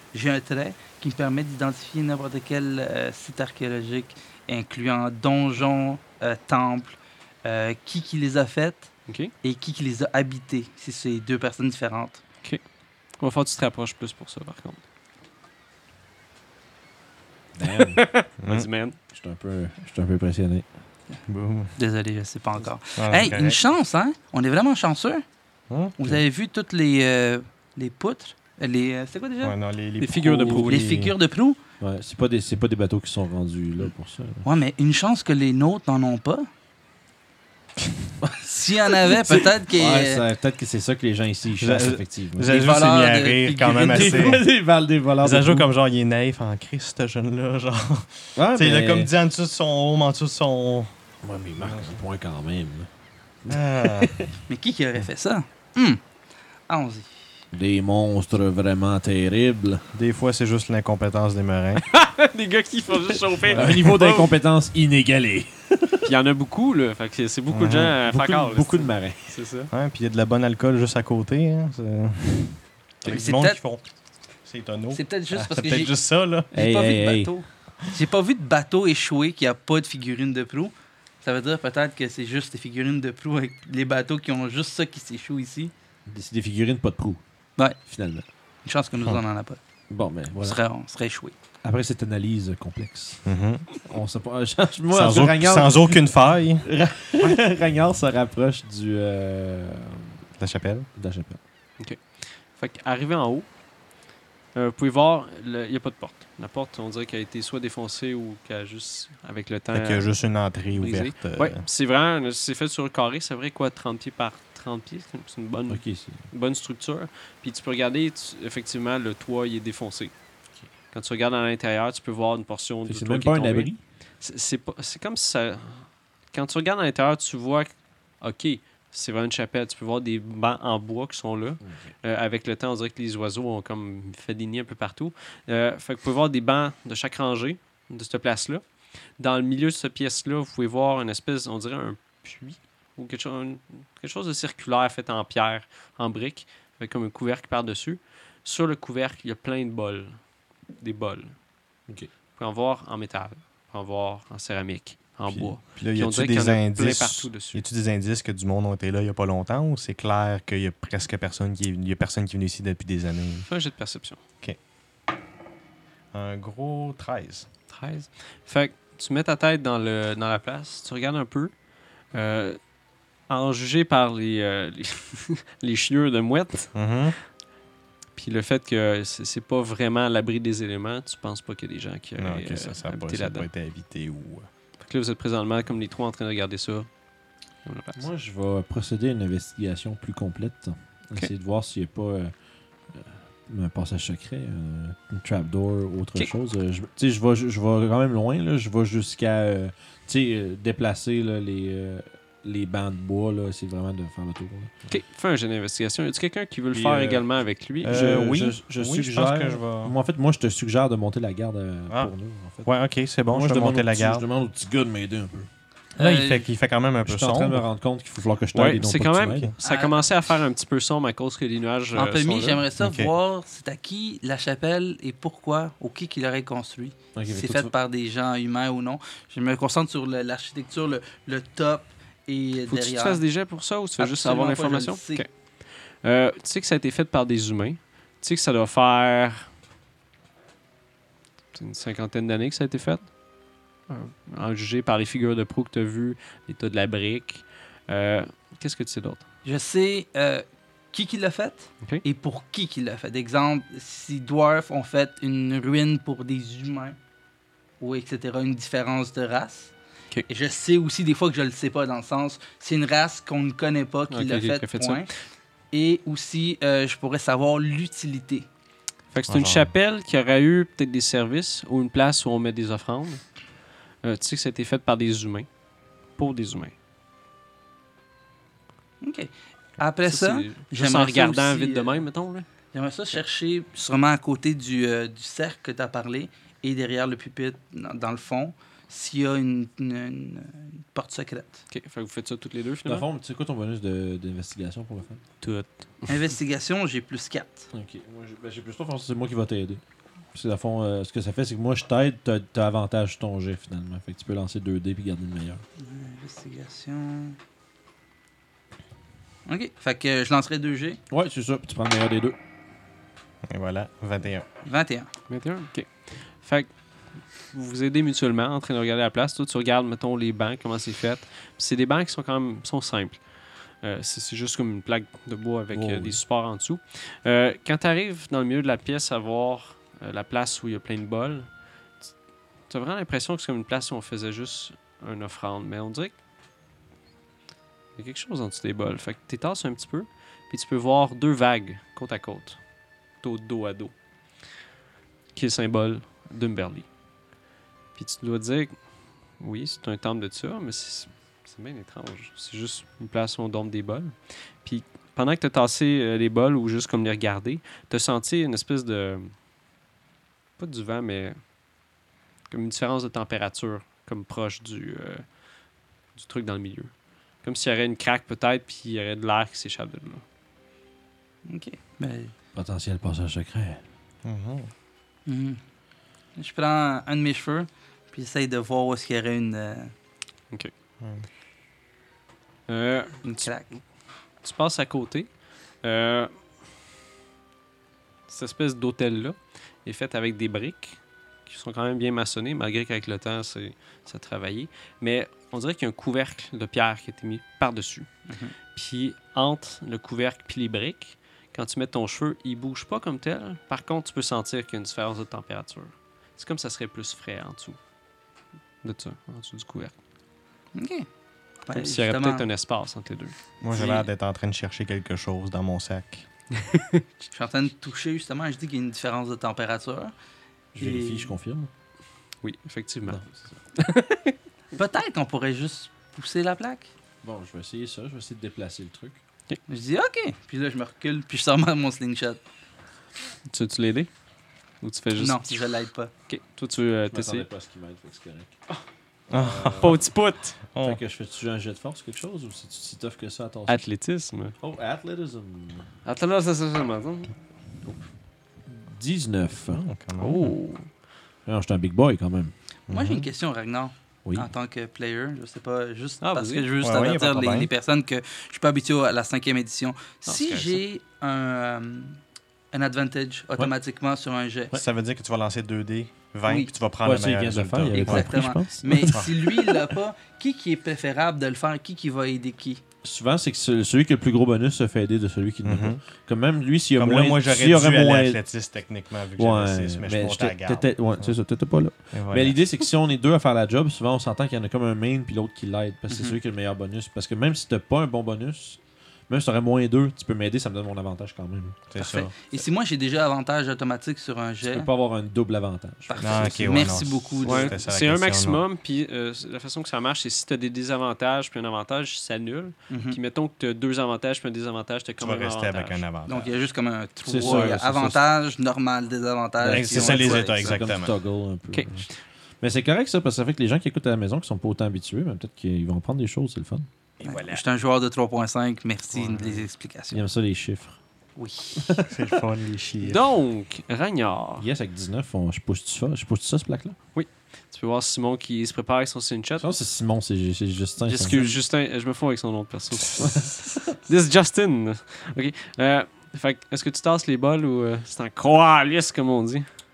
j'ai un trait qui me permet d'identifier n'importe quel euh, site archéologique, incluant donjons, euh, temples, euh, qui qui les a faites OK? et qui qui les a habités, si c'est deux personnes différentes. On va faire que tu te rapproches plus pour ça, par contre. Damn, Mhm. Vas-y, man. Ben, je suis un, peu- je suis un peu impressionné. Boum. Désolé, je ne sais pas encore. Ah, Hey, correct. une chance, hein? On est vraiment chanceux. Hein? Vous avez vu toutes les, euh, les poutres? Les, euh, c'est quoi déjà? Ouais, non, les, les Les figures de proues, proue. les figures de proue? Ouais, c'est pas des c'est pas des bateaux qui sont rendus là pour ça. Ouais, mais une chance que les nôtres n'en ont pas. S'il y en avait, peut-être que. Ouais, ça- peut-être que c'est ça que les gens ici chassent, Vous- effectivement. Les ajouts, c'est mis voleurs à de rire quand même figurines. assez. des val- des voleurs. Les ajouts de comme genre, il est naïf en Christ, ce jeune-là. Genre, coups. Ouais, Tu sais, il a Ah, mais- comme dit en dessous de son home, en dessous de son. Ouais, mais il marque un point quand même. Ah. Mais qui qui aurait fait ça? Hum. Allons-y. Des monstres vraiment terribles. Des fois, c'est juste l'incompétence des marins. Des gars qui font juste chauffer. Un niveau d'incompétence inégalé. Puis il y en a beaucoup, là. Fait que c'est- c'est beaucoup de gens à beaucoup, faire beaucoup de marins. C'est ça. Ouais, puis il y a de la bonne alcool juste à côté. Hein. C'est Mais Avec c'est du monde peut-être- qui font. C'est étonnant. C'est peut-être Ah, juste parce C'est que j'ai peut-être juste ça, là. j'ai pas Hey, vu hey, hey. de bateau. J'ai pas vu de bateau échoué qui a pas de figurines de proue. Ça veut dire peut-être que c'est juste des figurines de proue avec les bateaux qui ont juste ça qui s'échouent ici. C'est des figurines pas de proue. Ouais. Finalement. Une chance que nous on en a pas. Bon, mais On Ah. voilà. serait, on serait échoué. Après cette analyse complexe, Mhm. on sait pas. Moi, sans, au- Ragnard, sans aucune faille. Ragnard se rapproche du. euh, La chapelle. de la chapelle. Fait qu'arrivé en haut, euh, vous pouvez voir, le- il n'y a pas de porte. La porte, on dirait qu'elle a été soit défoncée ou qu'elle a juste, avec le temps... Fait qu'il y a juste une entrée brisé. ouverte. euh, Ouais, puis c'est vraiment, c'est fait sur le carré, c'est vrai quoi, 30 pieds par 30 pieds, c'est une- c'est une bonne, Ok, c'est. une bonne structure. Puis tu peux regarder, tu- effectivement, le toit, il est défoncé. Quand tu regardes à l'intérieur, tu peux voir une portion Fait que du C'est toit même qui est pas un tombée. abri. C'est- C'est pas- c'est comme si ça. Quand tu regardes à l'intérieur, tu vois, que, OK, c'est vraiment une chapelle. Tu peux voir des bancs en bois qui sont là. Euh, avec le temps, on dirait que les oiseaux ont comme fait des nids un peu partout. Euh, fait que vous pouvez voir des bancs de chaque rangée de cette place-là. Dans le milieu de cette pièce-là, vous pouvez voir une espèce, on dirait un puits ou quelque chose, un- quelque chose de circulaire fait en pierre, en brique, avec comme un couvercle par-dessus. Sur le couvercle, il y a plein de bols. Des bols. Ok. Vous pouvez en voir en métal, vous pouvez en voir en céramique, en Puis- bois. Puis là, Puis y on a-tu dirait qu'il y des en a plein indices partout dessus. Y a-tu des indices que du monde ont été là il y a pas longtemps ou c'est clair qu'il y a presque personne qui est venu, y a personne qui est venu ici depuis des années Fais un jet de perception. Un gros 13. 13. Fait que tu mets ta tête dans, le, dans la place, tu regardes un peu. Euh, à en juger par les, euh, les, les chieurs de mouette, Mhm. puis le fait que c'est c'est pas vraiment à l'abri des éléments, tu penses pas qu'il y a des gens qui Non, auraient ok, ça euh, ça n'a pas, habité ça a pas là-dedans. été habité ou. euh. Fait que là, vous êtes présentement comme les trois en train de regarder ça. Comme la place. Moi, je vais procéder à une investigation plus complète. Essayer de voir s'il n'y a pas euh, euh, un passage secret, euh, une trapdoor, autre Ok. chose. Euh, je- Tu sais, je vais je vais quand même loin. là. Je vais jusqu'à euh, tu sais, euh, déplacer là, les, euh, les bancs de bois. là. C'est vraiment de faire le tour. là. Ok, fais un jeu d'investigation. Y a-tu quelqu'un qui veut le Puis, faire euh, également avec lui euh, Je- oui. je, je Oui, je pense suggère- que je vais- Moi, en fait, moi, je te suggère de monter la garde euh, Ah. pour nous. en fait. Ouais, ok, c'est bon, Moi, je vais demande monter au la petit- Je garde. demande au petit gars de m'aider un peu. Là, il, Euh, fait, il fait quand même un Je peu suis en train de me sombre. rendre compte qu'il faut falloir que je t'aide Ouais, et non c'est pas que quand tu même- m'aides. Ça Ah. commençait à faire un petit peu sombre à cause que les nuages. euh, En peu sont mis, là. j'aimerais ça Ok. voir c'est à qui la chapelle et pourquoi ou qui qui l'aurait construit. Ok, Si fait c'est que fait toi, par des gens humains ou non. Je me concentre sur le- l'architecture, le, le top et Faut que tu te derrière. fasses des jets pour ça ou tu veux juste Absolument avoir pas, je le l'information? sais. Ok. Euh, tu sais que ça a été fait par des humains. Tu sais que ça doit faire une cinquantaine d'années que ça a été fait. Euh, en jugé par les figures de proue que tu as vues, l'état de la brique, Euh, Qu'est-ce que tu sais d'autre? Je sais euh, qui qui l'a fait Ok. et pour qui qui l'a fait. Exemple, si Dwarf ont fait une ruine pour des humains ou etc., une différence de race. Ok. Et je sais aussi des fois que je le sais pas, dans le sens, c'est une race qu'on ne connaît pas qui Ok, l'a ok, fait, qui a fait ça. point. Et aussi, euh, je pourrais savoir l'utilité. Fait que c'est Ah, une genre. chapelle qui aurait eu peut-être des services ou une place où on met des offrandes. Euh, tu sais que ça a été fait par des humains. Pour des humains. OK. Après ça, c'est juste j'aimerais en ça regardant aussi, vite de euh, même, mettons. Là. J'aimerais ça chercher sûrement à côté du, euh, du cercle que tu as parlé et derrière le pupitre, dans, dans le fond, s'il y a une, une- une- une porte secrète. Ok, fait que vous faites ça toutes les deux, Dans le finalement? fond, tu sais quoi ton bonus de- d'investigation pour le faire Toutes. Investigation, j'ai plus 4. Ok. Moi, j'ai- ben, j'ai plus pas forcément c'est moi qui va t'aider. Puis, dans le fond, euh, ce que ça fait, c'est que moi, je t'aide, t'as t'as avantage sur ton jet finalement. Fait que tu peux lancer 2 dés puis garder le meilleur. Investigation. Ok, fait que euh, je lancerai 2G. Ouais, c'est ça. Puis tu prends le meilleur des deux. Et voilà, 21. 21. 21, ok. Fait que vous vous aidez mutuellement en train de regarder la place. Toi, tu regardes, mettons, les bancs, comment c'est fait. Puis c'est des bancs qui sont quand même sont simples. Euh, c'est c'est juste comme une plaque de bois avec Oh, euh, oui. des supports en dessous. Euh, quand tu arrives dans le milieu de la pièce à voir euh, la place où il y a plein de bols, tu as vraiment l'impression que c'est comme une place où on faisait juste une offrande. Mais on dirait qu'il y a quelque chose en dessous des bols. Fait que tu tasses un petit peu, puis tu peux voir deux vagues côte à côte, dos, dos à dos qui est le symbole d'Umberly. Puis tu dois dire, oui, c'est un temple de Tur, mais c'est c'est bien étrange. C'est juste une place où on dorme des bols. Puis pendant que tu as tassé euh, les bols ou juste comme les regarder, tu as senti une espèce de. Pas du vent, mais comme une différence de température, comme proche du, euh, du truc dans le milieu. Comme s'il y aurait une craque peut-être, puis il y aurait de l'air qui s'échappe de là. Ok. Ben, Potentiel passage secret. mhm. Je prends un de mes cheveux, puis j'essaye de voir où est-ce qu'il y aurait une, euh, Euh, une craque. tu passes à côté. Euh, cette espèce d'hôtel-là est faite avec des briques qui sont quand même bien maçonnées, malgré qu'avec le temps, c'est, ça a travaillé. Mais on dirait qu'il y a un couvercle de pierre qui a été mis par-dessus. Mhm. Puis entre le couvercle puis les briques, quand tu mets ton cheveu, il bouge pas comme tel. Par contre, tu peux sentir qu'il y a une différence de température. C'est comme ça serait plus frais en dessous de ça, en dessous du couvercle. Ok. Ben, Comme s'il y aurait justement, peut-être un espace entre les deux. Moi, j'ai Dis- l'air d'être en train de chercher quelque chose dans mon sac. Je suis en train de toucher, justement. Je dis qu'il y a une différence de température. Je Et- vérifie, je confirme. Oui, effectivement. Non, c'est ça. Peut-être qu'on pourrait juste pousser la plaque. Bon, je vais essayer ça. Je vais essayer de déplacer le truc. Je dis OK. Puis là, je me recule, puis je sors mon slingshot. Tu veux-tu l'aider? Ou tu fais juste. Non, je l'aide pas. Ok, toi tu veux euh, Je m'attendais t'essayer. pas à ce qu'il m'aide, fait que c'est correct. Ah, Pas au petit pout! Oh. Fait que je fais-tu un jet de force, quelque chose, ou c'est-tu si tough que ça à ton Athlétisme. Oh, athlétisme. Attends, là, ça, ça, ça, maintenant. 19. Oh, quand même. Oh! Non, hein? Ah, je suis un big boy quand même. Moi, Mhm. j'ai une question, Ragnar. Oui. en tant que player. Je sais pas, juste Ah, parce vas-y. que je veux juste Ouais, ouais, y a pas de avertir les- les, problème. personnes que je suis pas habitué à la cinquième édition. si correct, j'ai un, euh, un advantage automatiquement sur un jet, Ça veut dire que tu vas lancer 2D, 20, Oui. puis tu vas prendre Ouais, le ça, il vient meilleur de le résultat. faire, il avait Ouais. compris, je Exactement. pense. mais si lui il l'a pas, qui qui est préférable de le faire, qui qui va aider qui Souvent, c'est que ce- celui qui a le plus gros bonus se fait aider de celui qui ne l'a pas. Mhm. Comme même lui, s'il y a Comme moins là, moi, j'aurais s'il dû y aurait aller moins- à l'athlétisme techniquement, vu que j'avais Ouais, 6, mais, je mais comptais à la j'étais- garde. t'étais- ouais, c'est ça, t'étais pas là. Et voilà. Mais l'idée, c'est que si on est deux à faire la job, souvent on s'entend qu'il y en a comme un main puis l'autre qui l'aide. Parce que c'est Mm-hmm. Mhm. celui qui a le meilleur bonus. Parce que même si t'as pas un bon bonus, même si t'aurais moins deux, tu peux m'aider, ça me donne mon avantage quand même. c'est ça. Parfait. Et si moi j'ai déjà avantage automatique sur un Tu jet, peux pas avoir un double avantage. parfait. Ah, ok, ouais, Merci non, beaucoup. c'est- Ouais, C'était ça la c'est un question, maximum, puis euh, la façon que ça marche, c'est si tu as des désavantages puis un avantage, ça annule. Mhm. Puis mettons que tu as deux avantages puis un désavantage, tu as Tu quand vas même rester avantage. avec un avantage. Donc il y a juste comme un C'est trou. ça, Il y a c'est ça. avantage, normal, désavantage. Ouais, puis c'est on ça, le les fait. états. C'est comme exactement. toggle un peu. Ok. Mais c'est correct ça, parce que ça fait que les gens qui écoutent à la maison qui sont pas autant habitués, mais peut-être qu'ils vont prendre des choses, c'est le fun. Et voilà. Je suis un joueur de 3.5. Merci des Ils explications. aiment ça les chiffres. Oui. C'est le fun, les chiens. Donc, Ragnar, Yes, avec 19, on- je pousse-tu ça, je pousse ça ce plaque-là? tu peux voir Simon qui se prépare avec son chat. Je pense que c'est Simon, c'est c'est Justin. ça. Excuse, Justin, euh, je me fous avec son nom de perso. This is Justin. OK. Euh, fait que, est-ce que tu tasses les bols ou euh, c'est en croix, comme on dit?